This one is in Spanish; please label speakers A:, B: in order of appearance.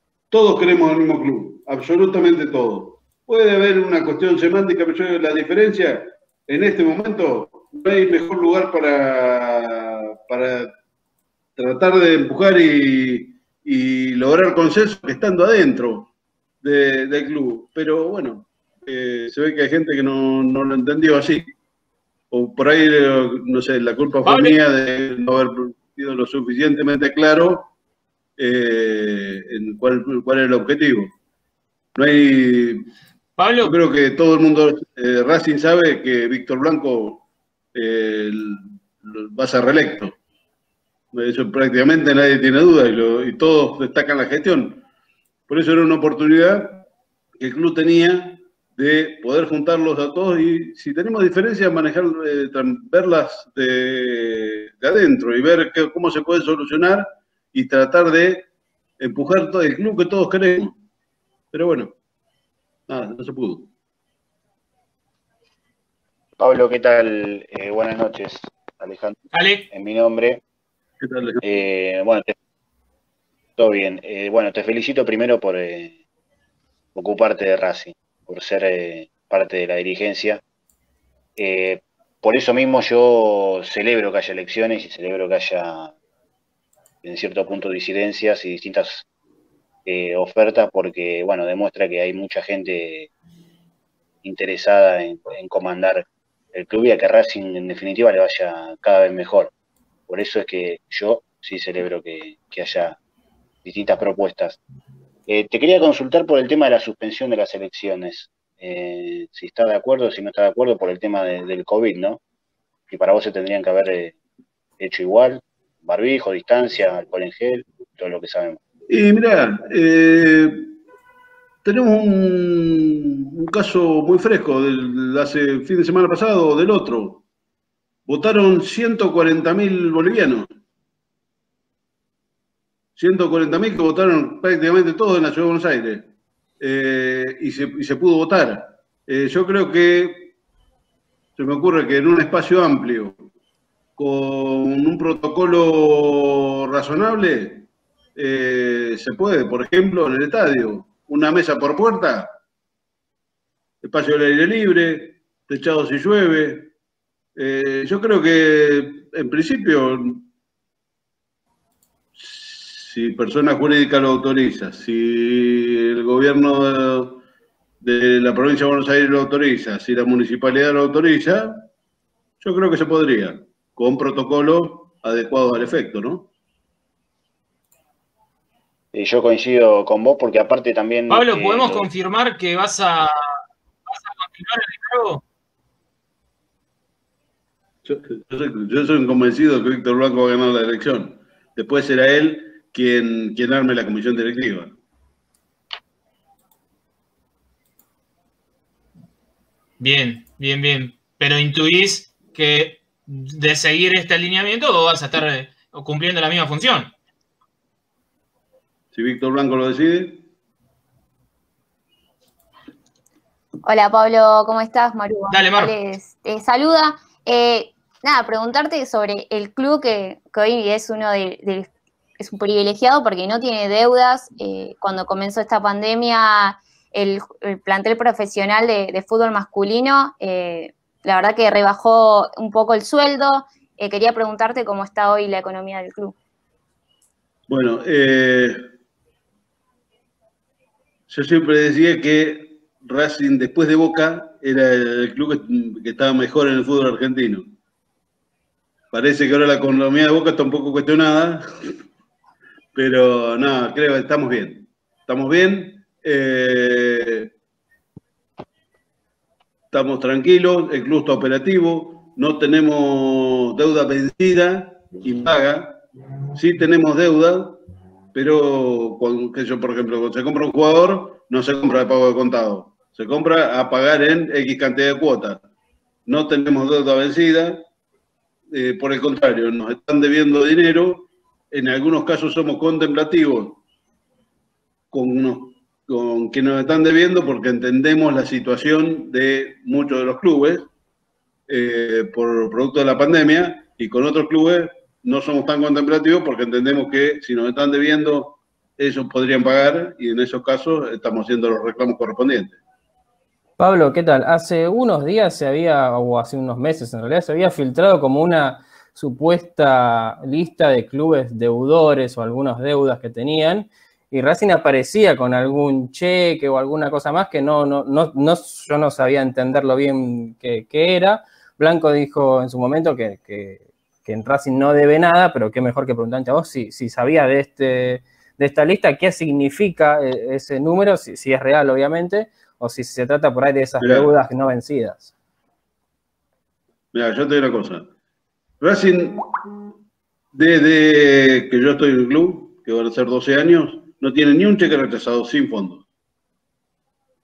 A: todos queremos el mismo club, absolutamente todos. Puede haber una cuestión semántica, pero la diferencia en este momento no hay mejor lugar para, para tratar de empujar y, lograr consenso que estando adentro del club. Pero bueno, eh, se ve que hay gente que no, lo entendió así. O por ahí, no sé, la culpa fue mía de no haber sido lo suficientemente claro eh, en cuál, cuál es el objetivo. No hay Pablo. Yo creo que todo el mundo, eh, Racing sabe que Víctor Blanco eh, va a ser reelecto. Eso prácticamente nadie tiene duda y, todos destacan la gestión. Por eso era una oportunidad que el club tenía de poder juntarlos a todos y si tenemos diferencias, manejar, eh, verlas de, adentro y ver cómo se puede solucionar y tratar de empujar todo el club que todos queremos. Pero bueno, nada, no se pudo.
B: Pablo, ¿qué tal? Eh, buenas noches, Alejandro.
C: Ale.
B: En mi nombre.
A: ¿Qué tal, Alejandro?
B: Eh, bueno, todo bien. Eh, bueno, te felicito primero por ocuparte de Racing, por ser parte de la dirigencia. por eso mismo yo celebro que haya elecciones y celebro que haya, en cierto punto, disidencias y distintas eh, oferta porque, bueno, demuestra que hay mucha gente interesada en, comandar el club y a que Racing en definitiva le vaya cada vez mejor. Por eso es que yo sí celebro que, haya distintas propuestas. Eh, te quería consultar por el tema de la suspensión de las elecciones. Eh, si está de acuerdo, si no está de acuerdo por el tema del COVID, ¿no? Que para vos se tendrían que haber hecho igual, barbijo, distancia, alcohol en gel, todo lo que sabemos.
A: Y mirá, eh, tenemos un, caso muy fresco del hace fin de semana pasado del otro. Votaron 140.000 bolivianos. 140.000 que votaron prácticamente todos en la Ciudad de Buenos Aires. Eh, y, se, pudo votar. Eh, yo creo que se me ocurre que en un espacio amplio, con un protocolo razonable, eh, se puede, por ejemplo, en el estadio, una mesa por puerta, espacio al aire libre, techado si llueve. Yo creo que, en principio, si persona jurídica lo autoriza, si el gobierno de, la provincia de Buenos Aires lo autoriza, si la municipalidad lo autoriza, yo creo que se podría, con protocolo adecuado al efecto, ¿no?
B: Y yo coincido con vos porque aparte también...
C: Pablo, ¿podemos confirmar que vas a, vas a continuar el cargo?
A: Yo, yo soy, yo soy convencido que Víctor Blanco va a ganar la elección. Después será él quien, quien arme la comisión directiva.
C: Bien, bien, bien. Pero intuís que de seguir este alineamiento vos vas a estar eh, cumpliendo la misma función.
A: Si Víctor Blanco lo decide,
D: Hola Pablo, ¿cómo estás? Maru
C: Dale, Mar.
D: González te saluda. Eh, nada, preguntarte sobre el club que, que hoy es uno de, de- es un privilegiado porque no tiene deudas. Eh, cuando comenzó esta pandemia, el, el plantel profesional de, fútbol masculino, eh, la verdad que rebajó un poco el sueldo. Eh, quería preguntarte cómo está hoy la economía del club.
A: bueno, yo siempre decía que Racing después de Boca era el club que, que estaba mejor en el fútbol argentino. Parece que ahora la economía de Boca está un poco cuestionada, pero no, creo que estamos bien. Estamos bien. eh, estamos tranquilos, el club operativo, no tenemos deuda vencida y paga. Sí tenemos deuda, pero cuando, que yo, por ejemplo, cuando se compra un jugador, no se compra de pago de contado, se compra a pagar en X cantidad de cuotas. No tenemos deuda vencida, eh, por el contrario, nos están debiendo dinero, en algunos casos somos contemplativos con, unos- con que nos están debiendo porque entendemos la situación de muchos de los clubes eh, por producto de la pandemia y con otros clubes no somos tan contemplativos porque entendemos que si nos están debiendo, ellos podrían pagar y en esos casos estamos haciendo los reclamos correspondientes.
E: Pablo, ¿qué tal? Hace unos días se había, o hace unos meses en realidad, se había filtrado como una supuesta lista de clubes deudores o algunas deudas que tenían, y Racing aparecía con algún cheque o alguna cosa más que no, no, no, no- yo no sabía entenderlo bien qué, era. Blanco dijo en su momento que, que, que en Racing no debe nada, pero qué mejor que preguntarte a vos si, si sabía de, este, de esta lista, qué significa eh, ese número, si, si es real obviamente, o si se trata por ahí de esas deudas no vencidas.
A: Mira, yo te digo una cosa. Racing, desde que yo estoy en el club, que van a ser 12 años, no tiene ni un cheque rechazado sin fondos.